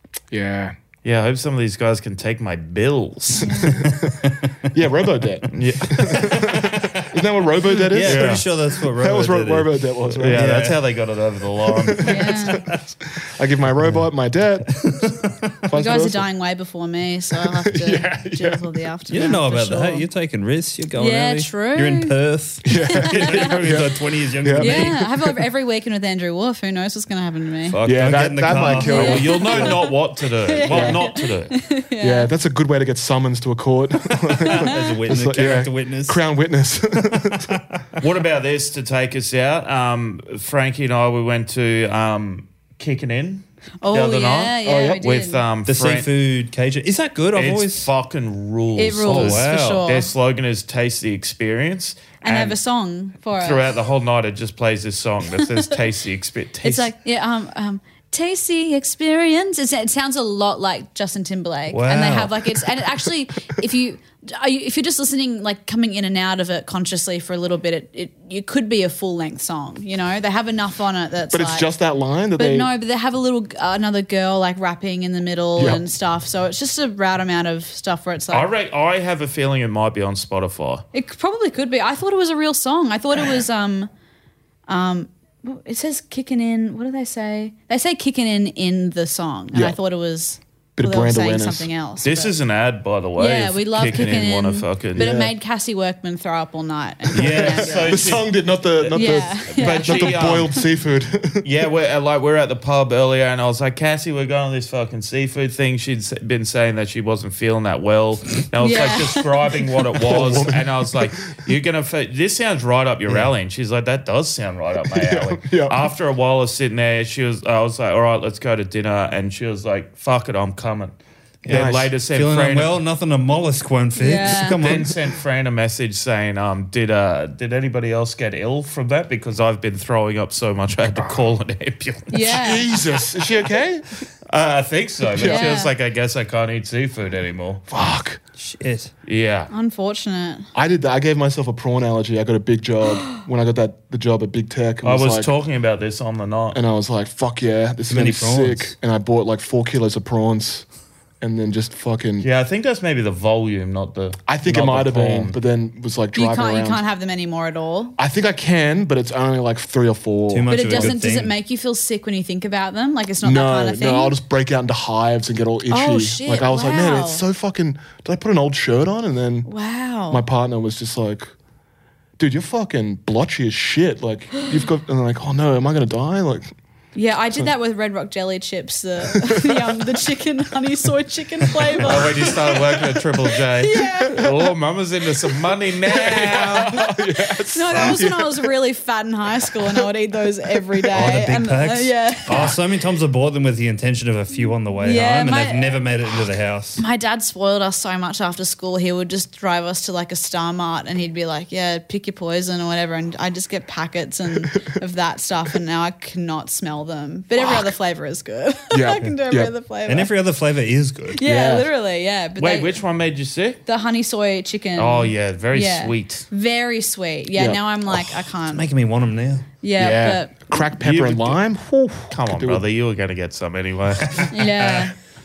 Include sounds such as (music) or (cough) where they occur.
Yeah. Yeah, I hope some of these guys can take my bills. Yeah, Robodebt. yeah. Isn't that what Robodebt is? Yeah, (laughs) Yeah. pretty sure that's what That was what robotic Robodebt was, right? Yeah, that's how they got it over the line. (laughs) Yeah. I give my robot (laughs) my debt. You guys are dying way before me, so I'll have to (laughs) deal with all the aftermath. You don't know for about sure. that. You're taking risks. You're going. Yeah, early. true. (laughs) You're in Perth. Yeah, you're like 20 years younger than Yeah. me. yeah, I have over every weekend with Andrew Wolf. Who knows what's going to happen to me? Fuck, Yeah, don't that- get in the that car. might kill Well, you. you'll know not what to do, what not to do. Yeah. that's a good way to get summons to a court. As a witness, It's like, yeah, character witness. Crown witness. What about this to take us out? Um, Frankie and I, we went to um, Kicking In Oh the other yeah, night yeah, we yep. did. with um, The Fran- seafood cajun. Is that good? I've It's always. fucking rules. Oh, it rules wow. for sure. Their slogan is "Taste the experience," and, have a song for us throughout the whole night. It just plays this song that (laughs) says "Taste the experience." It's like yeah, um, um, tasty experience. It's, it sounds a lot like Justin Timberlake, and they Wow. have like it's and it actually if you. Are you, if you're just listening, like coming in and out of it consciously for a little bit, it, it, it could be a full length song. You know, they have enough on it that's. (laughs) but it's like- just that line that But they. no, but they have a little uh, another girl like rapping in the middle Yeah. and stuff. So it's just a route amount of stuff where it's like I re- I have a feeling it might be on Spotify. It c- probably could be. I thought it was a real song. I thought it (laughs) was um um it says kicking in. What do they say? They say kicking in in the song. And Yeah. I thought it was Bit of well, they were brand saying awareness. something else. This but- is an ad, by the way. yeah, of we love kicking, in. Wanna fucking. but it made Cassie Workman throw up all night. And yeah, so the she- song did not the (laughs) not yeah, the yeah. but she, not the um, boiled seafood. Yeah, we're uh, like we we're at the pub earlier, and I was like, Cassie, we're going on this fucking seafood thing. She'd s- been saying that she wasn't feeling that well. And I was Yeah. like describing what (laughs) it was, and I was like, "You're gonna fa- this sounds right up your alley." And she's like, "That does sound right up my alley." (laughs) yeah. After a while of sitting there, she was. I was like, "All right, let's go to dinner," and she was like, "Fuck it, I'm coming." Then Guys, later sent feeling Fran unwell, nothing a mollusk won't fix. Yeah. Come then on. sent Fran a message saying, um, did uh, did anybody else get ill from that? Because I've been throwing up so much I had to call an ambulance. (laughs) (laughs) Yeah. (laughs) Jesus, is she okay? Uh, I think so. But she Yeah. was like, I guess I can't eat seafood anymore. Fuck. Shit. Yeah. Unfortunate. I did that. I gave myself a prawn allergy. I got a (gasps) big job when I got that the job at Big Tech. and I was like- talking about this on the night. and I was like, "Fuck yeah, this is gonna Many be sick." prawns. And I bought like four kilos of prawns, and then just fucking. Yeah, I think that's maybe the volume, not the. I think not it the might have been, prawn. but then was like You driving can't. You around. can't have them anymore at all. I think I can, but it's only like three or four. Too much of But it a good doesn't. Does it thing. make you feel sick when you think about them? Like it's not no, that kind of thing. no, I'll just break out into hives and get all itchy. Oh, shit, like I was like, man, wow. it's so fucking. Did I put an old shirt on? And then wow. my partner was just like, "Dude, you're fucking blotchy as shit. Like you've got." And I'm like, "Oh no, am I gonna die?" Like yeah, I did that with Red Rock Jelly Chips, the the, (laughs) um, the chicken honey soy chicken flavor. when you started working at Triple (laughs) J. Oh, mama's into some (laughs) money now. No, that was when I was really fat in high school, and I would eat those every day. Oh, the big and, uh, packs. yeah. Oh, so many times I bought them with the intention of a few on the way Yeah, home, and my- they've never made it into the house. My dad spoiled us so much after school. He would just drive us to like a Star Mart and he'd be like, "Yeah, pick your poison or whatever." And I just get packets and of that stuff, and now I cannot smell them. But every other flavor is good. (laughs) Yeah. I can do every Yeah. other flavor. And every other flavor is good. yeah, Yeah. literally, yeah. But Wait, they- which one made you sick? the honey soy chicken? Oh, yeah, very Yeah. sweet. very sweet. Yeah, Yeah. now I'm like, I can't. Making me want them now. yeah, Yeah. crack pepper You- and lime. Whew. Come on, do it. brother, you were going to get some (laughs) anyway. (laughs) but yeah.